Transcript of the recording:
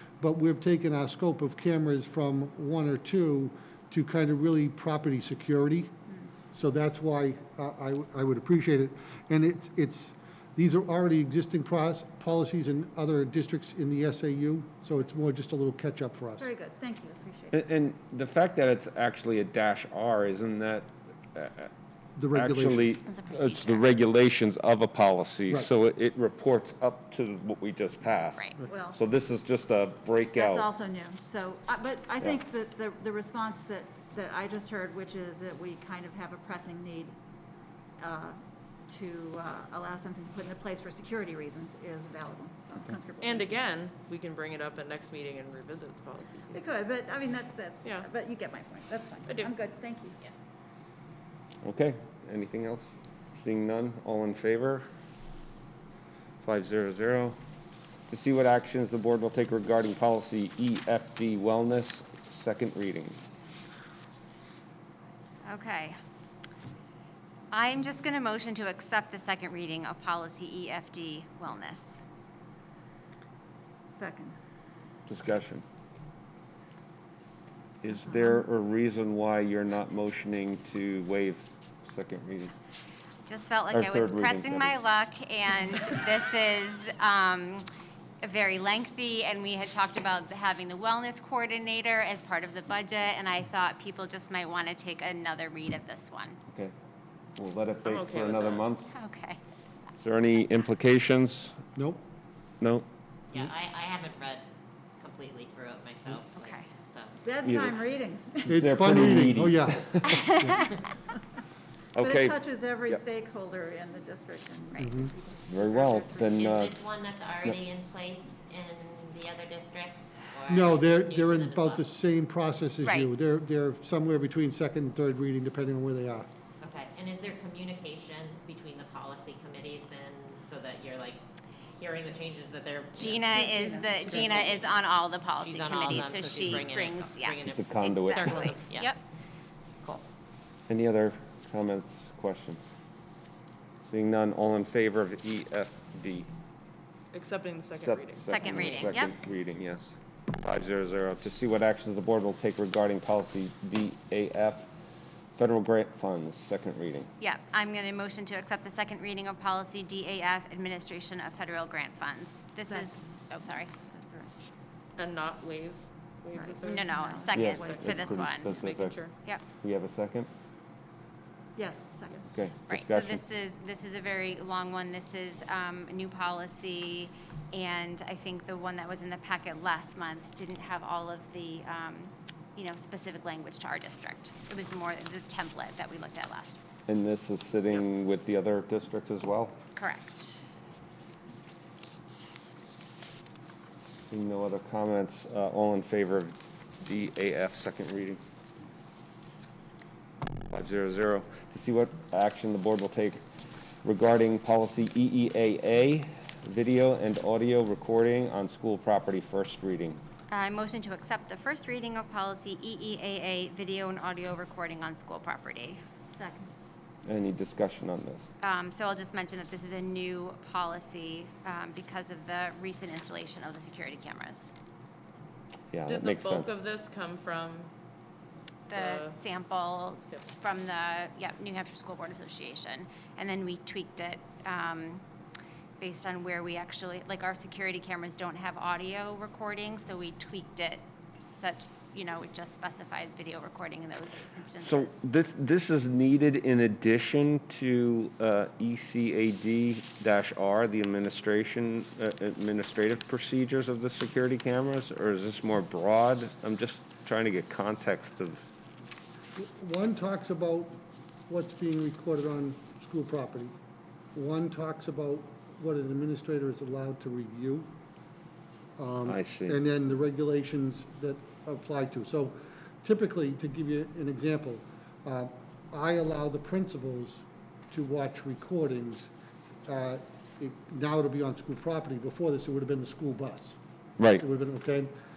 but we've taken our scope of cameras from one or two to kind of really property security. So that's why uh, I, w- I would appreciate it. And it's, it's, these are already existing pros- policies in other districts in the SAU, so it's more just a little catch-up for us. Very good, thank you, appreciate it. And, and the fact that it's actually a dash R, isn't that uh, The actually, regulations. It's a it's procedure. the regulations of a policy, Right. so it- it reports up to what we just passed. Right. Well, So this is just a that's breakout. also new, so, uh, but I think that the, the response that, that I just heard, which is that we kind of have a pressing need uh, to uh, allow something to put into place for security reasons is valid, one, so I'm comfortable. And again, we can bring it up at next meeting and revisit the policy. It could, but, I mean, that, that's, Yeah. but you get my point, that's fine. I do. I'm good, thank you. Okay, anything else? Seeing none, all in favor? Five zero zero. To see what actions the board will take regarding policy EFD wellness, second reading. Okay. I'm just going to motion to accept the second reading of policy EFD wellness. Second. Discussion. Is there a reason why you're not motioning to waive second reading? Just felt like Our I was third reading, pressing my that luck, and this is um, very lengthy, and we had talked about having the wellness coordinator as part of the budget, and I thought people just might want to take another read of this one. Okay, we'll let it bake okay for with another that. month. Okay. Is there any implications? Nope. No? Mm-hmm. Yeah, I, I haven't read completely through it myself. like, Okay. So, Bedtime reading. It's They're fun pretty reading, oh, meaty. yeah. But it Okay, touches every Yep. Mm-hmm. stakeholder in the district and. Right. very well, then, is uh, this one that's already in place in the other districts? or No, is they're, this new they're to in them as about the well? same process as you. Right. They're, they're somewhere between second and third reading, depending on where they are. Okay, and is there communication between the policy committees then, so that you're like hearing the changes that they're? Gina is the, Gina is on all the policy She's on all of committees, them, so so she's she bringing it- brings, yeah. bringing it- The conduit. Circle Exactly. them, yeah. Yep. Cool. any other comments, questions? Seeing none, all in favor of E EFD? Accepting the second Sep- reading. Second reading, yep. Second reading, yes. Five zero zero, to see what actions the board will take regarding policy DAF, federal grant funds, second reading. Yeah, I'm going to motion to accept the second reading of policy DAF, Administration of Federal Grant Funds. This is, oh, sorry. And not waive, waive the third? No, no, Yes, second it's for this pretty- one. that's Just making perfect. sure. Yep, We have a second? Yes, second. Okay, right, so discussion. this is, this is a very long one. This is um, new policy, and I think the one that was in the packet last month didn't have all of the, um, you know, specific language to our district. It was more the template that we looked at last. And this is sitting with the other district as well? Correct. Seeing no other comments, uh, all in favor of DAF, second reading? Five zero zero. To see what action the board will take regarding policy E EEAA, video and audio recording on school property, first reading. Uh, I motion to accept the first reading of policy E EEAA, video and audio recording on school property. Second. Any discussion on this? Um, So I'll just mention that this is a new policy um, because of the recent installation of the security cameras. Yeah, Did that the makes sense. bulk of this come from, The The- sample Sample. from the, yeah, New Hampshire School Board Association. And then we tweaked it um, based on where we actually, like, our security cameras don't have audio recording, so we tweaked it such, you know, it just specifies video recording in those So instances. this, this is needed in addition to uh, ECAD-R, the administration, uh, administrative procedures of the security cameras? Or is this more broad? I'm just trying to get context of, One talks about what's being recorded on school property. One talks about what an administrator is allowed to review. um, I see. And then the regulations that apply to. So typically, to give you an example, uh, I allow the principals to watch recordings. uh, it- Now it'll be on school property. Before this, it would have been the school bus. right, It would have been okay.